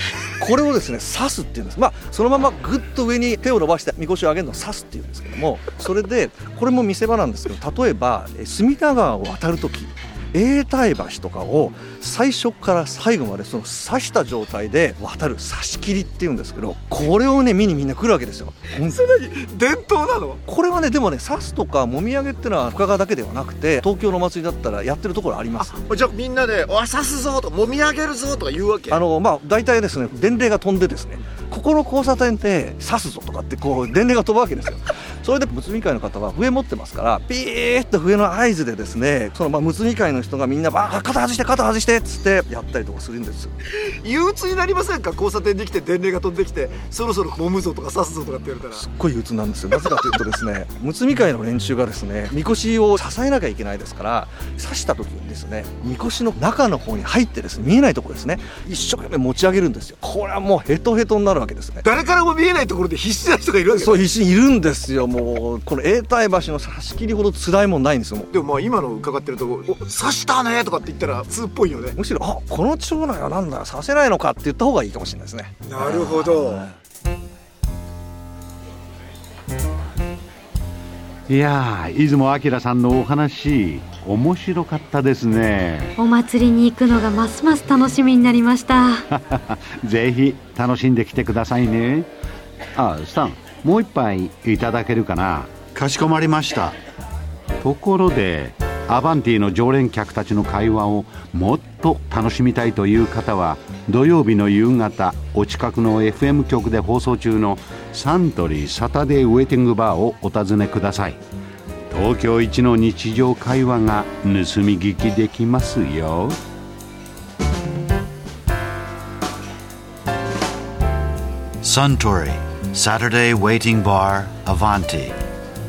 これをですね刺すっていうんですまあそのままぐっと上に手を伸ばしてみこしを上げるのを刺すっていうんですけどもそれでこれも見せ場なんですけど例えばえ隅田川を渡る時永代橋とかを最初から最後までその刺した状態で渡る刺し切りっていうんですけどこれをね見にみんな来るわけですよ。ほんそれ何伝統なのこれはねでもね刺すとかもみあげってのは深川だけではなくて東京のお祭りだったらやってるところあります。じゃあみんなで「お刺すぞ」とか「もみ上げるぞ」とか言うわけあのまあ大体ですね伝令が飛んでですねここの交差点で刺すぞとかってこう伝令が飛ぶわけですよそれでむつみ会の方は笛持ってますからピーッと笛の合図でですねそのまあむつみ会の人がみんなバーッ肩外して肩外してっつってやったりとかするんですよ憂鬱になりませんか交差点に来て伝令が飛んできてそろそろ揉むぞとか刺すぞとかって言われたらすっごい憂鬱なんですよなぜかというとですね むつみ会の連中がですねみこしを支えなきゃいけないですから刺した時にですねみこしの中の方に入ってですね見えないところですね一生懸命持ち上げるんですよこれはもうヘトヘトになるわけですね誰からも見えないところで必死な人がいるわけそう必死にいるんですよもうこの永代橋の差し切りほど辛いもんないんですよもうでもまあ今の伺ってると「お刺したね」とかって言ったら通っぽいよねむしろあこの町内はなんださせないのかって言った方がいいかもしれないですねなるほどいやー出雲明さんのお話面白かったですねお祭りに行くのがますます楽しみになりました ぜひ楽しんできてくださいねあスタンもう一杯いただけるかなかしこまりましたところでアバンティの常連客たちの会話をもっと楽しみたいという方は土曜日の夕方お近くの FM 局で放送中のサントリーサタデーウェイティングバーをお尋ねください東京一の日常会話が盗み聞きできますよ Suntory, Saturday Waiting Bar, Avanti.